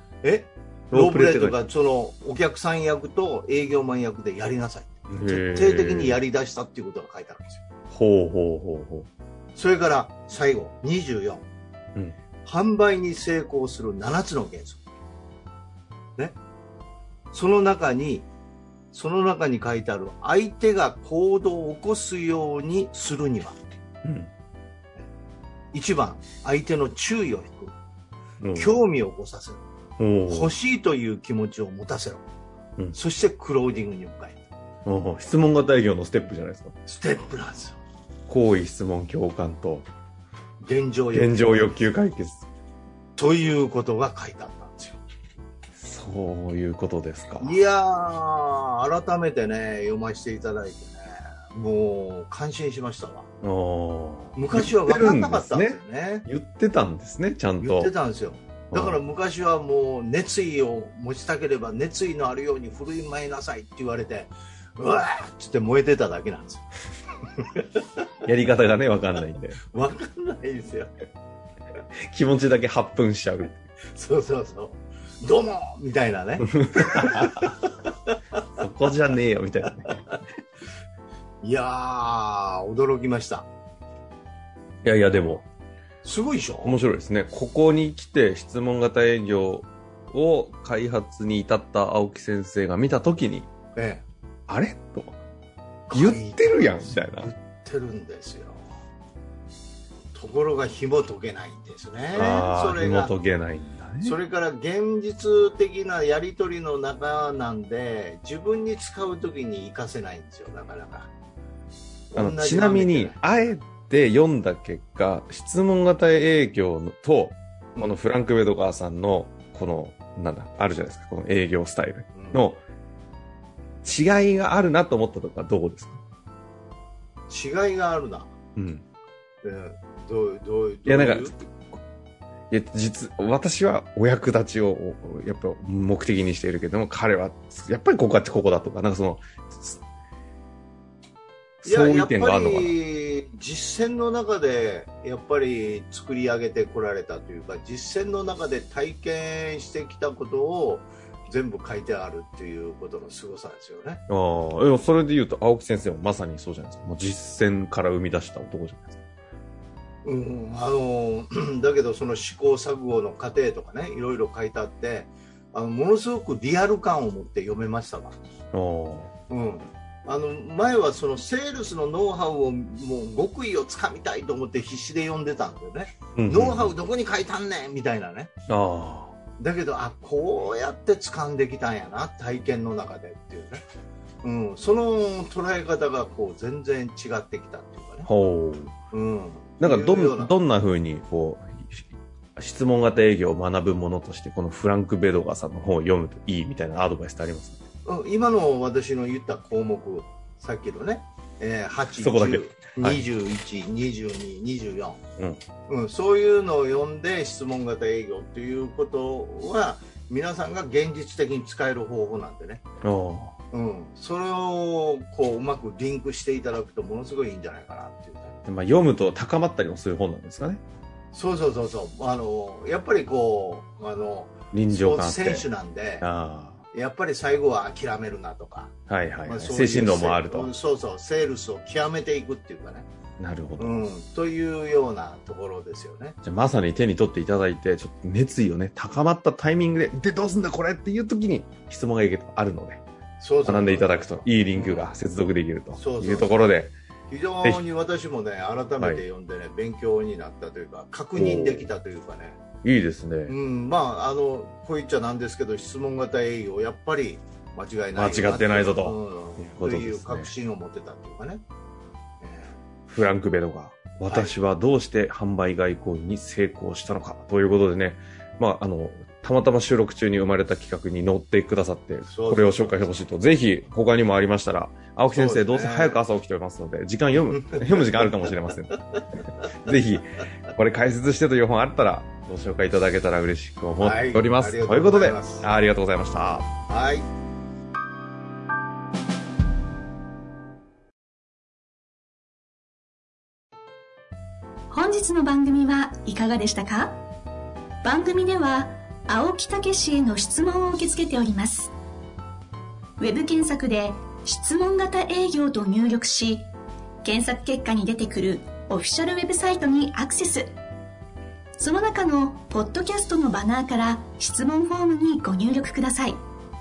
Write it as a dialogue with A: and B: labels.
A: え
B: ロ
A: ロ
B: ー
A: ー
B: プ
A: プ
B: レっ
A: レ
B: て
A: ー
B: 書い
A: と
B: てあ
A: か、その、お客さん役と営業マン役でやりなさい。
B: る
A: 徹底的にや
B: り。
A: り出したっていうことが書いてあるんですよ。
B: ほうほうほうほ
A: それから、最後、24。
B: うん
A: 販売に成功する7つの原則。ね。その中に、その中に書いてある、相手が行動を起こすようにするには、
B: う。うん
A: 1番、相手の注意を引く。
B: うん。
A: 興味を起こさせる。
B: お
A: 欲
B: う
A: しいという気持ちを持たせろ。
B: うん
A: そして、クローディングに向かえる。
B: おう質問型営業のステップじゃないですか。
A: ステップなんですよ。
B: 行為、質問、共感と、
A: 現状よ
B: 現状欲求解決。
A: ということが書いてあったんですよ。
B: そういうことですか。
A: いやー、改めてね、読ませていただいてね、もう感心しましたわ。
B: おう
A: 昔は分かんなかったんですよね。
B: 言ってたんですね、ちゃん
A: 言っ
B: と
A: て。たんですよ。だから昔はもう熱意を持ちたければ熱意のあるように振る舞いなさいって言われて、うわーっつって燃えてただけなんですよ。
B: やり方がね、わかんない んで。
A: 分かんないですよ。
B: 気持ちだけ発奮しちゃう。
A: そうそうそう。どうもみたいなね。
B: そこじゃねえよ、みたいなね。
A: いやー、驚きました。
B: いやいや、でも、
A: すごいでしょ
B: 面白いですね。ここに来て質問型営業を開発に至った青木先生が見たときに、
A: え
B: あれと。
A: え
B: 言ってるやん、みたいな
A: 言。ってるんですよところが紐解けないんですね
B: あ
A: そ
B: あ、
A: れ
B: 紐
A: が
B: 解けないんだね。
A: それから現実的なやり取りの中なんで自分に使う時に活かせないんですよなかなか
B: あの
A: 同
B: ち
A: じ
B: な
A: 場
B: み
A: 面で
B: に、あえて読んだ結果、質問型営業のと、このフランク・ウェドガーさんの、この、なんだ、あるじゃないですか、この営業スタイル
A: うん
B: の違いがあるなと思ったとかどうですか
A: 違いがあるな、
B: うん。
A: うん、どうどうい
B: やなんか
A: どうう
B: いや、実、私はお役立ちを、やっぱ目的にしているけども、彼は、やっぱりここはここだとか、なんかその、す
A: いや
B: そういう点があるのか
A: やっ
B: な。
A: ぱり実践の中でやっぱり作り上げてこられたというか実践の中で体験してきたことを全部書いてあるっていうことの凄さですよね
B: ああ、でもそれで言うと、青木先生もまさにそうじゃないですか。もう実践から生み出した男じゃないですか。
A: うん、あの だけどその試行錯誤の過程とかねいろいろ書いてあってあのものすごくリアル感を持って読めましたわ、
B: あ
A: うん、あの前はそのセールスのノウハウをもう極意をつかみたいと思って必死で読んでたんだよね、
B: あ。
A: ノウハ
B: ウ
A: ウどこに書いたんねんみたいなね
B: あ
A: だけどあこうやって掴んできたんやな体験の中でっていうね、うん、その捉え方がこう全然違ってきたっていうか
B: あ。
A: ね、
B: ほう。
A: うん、
B: なんかど、
A: いうようん
B: どんな風に、こう、し質問型営業を学ぶものとして、このフランク・ベドガーさんの本を読むといいみたいなアドバイスってあります
A: うん今の私の言った項目さっきのね、えー、
B: そこだけ
A: 8、10、
B: はい
A: 21、22、24、
B: うん
A: うんそういうのを読んで質問型営業っていうことは皆さんが現実的に使える方法なんでね、
B: ああ。
A: うん、それをこううまくリンクしていただくとものすごいいいんじゃないかなっていうね。
B: まあ、読むと高まったりもする本なんですかね。
A: そうそうそうそうあのやっぱりこうあの
B: 臨
A: ス
B: 場
A: ポ
B: 感
A: ー
B: あっ
A: ツ
B: て。
A: 選手なんで
B: あ
A: やっぱり最後は諦めるなとか、
B: あ。はいはい、は
A: まあ
B: い。
A: そういう
B: 精神論もあると
A: うん。そうそうセールスを極めていくっていうかね、
B: なるほど。
A: うん、というようなところですよね
B: じゃあまさに手に取っていただいて、ちょっと熱意をね、高まったタイミングで、で、どうすんだこれっていう時に質問がいけあるので、
A: そうそう
B: 学んでいただくと、いいリンクが接続できると
A: そうそう
B: いうところで、
A: 非常に私もね改めて読んでね、勉強になったというか確認できたというかね、
B: いいですね。
A: うん、まああのこう言っちゃなんですけど質問型営業やっぱり間違いない
B: 間違ってないぞと
A: うん
B: いうこと
A: と
B: ですね
A: いう確信を持てたというかね、え
B: フランク・ベノが、私はどうして販売外交に成功したのかということでね、まあ、あの、たまたま収録中に生まれた企画に乗ってくださって、
A: そう
B: これを紹介してほしいと、ぜひ他にもありましたら、青木先
A: そ
B: 生、
A: うですね
B: どうせ早く朝起きておりますので、時間読む、 読む時間あるかもしれません。 ぜひ、これ解説してという本あったら、ご紹介いただけたら嬉しく思っております。
A: はい
B: ということで、
A: ありがとうございます
B: ありがとうございました。
A: えはい
C: 本日の番組はいかがでしたか番組では青木武氏への質問を受け付けておりますウェブ検索で「質問型営業」と入力し検索結果に出てくるオフィシャルウェブサイトにアクセスその中のポッドキャストのバナーから質問フォームにご入力ください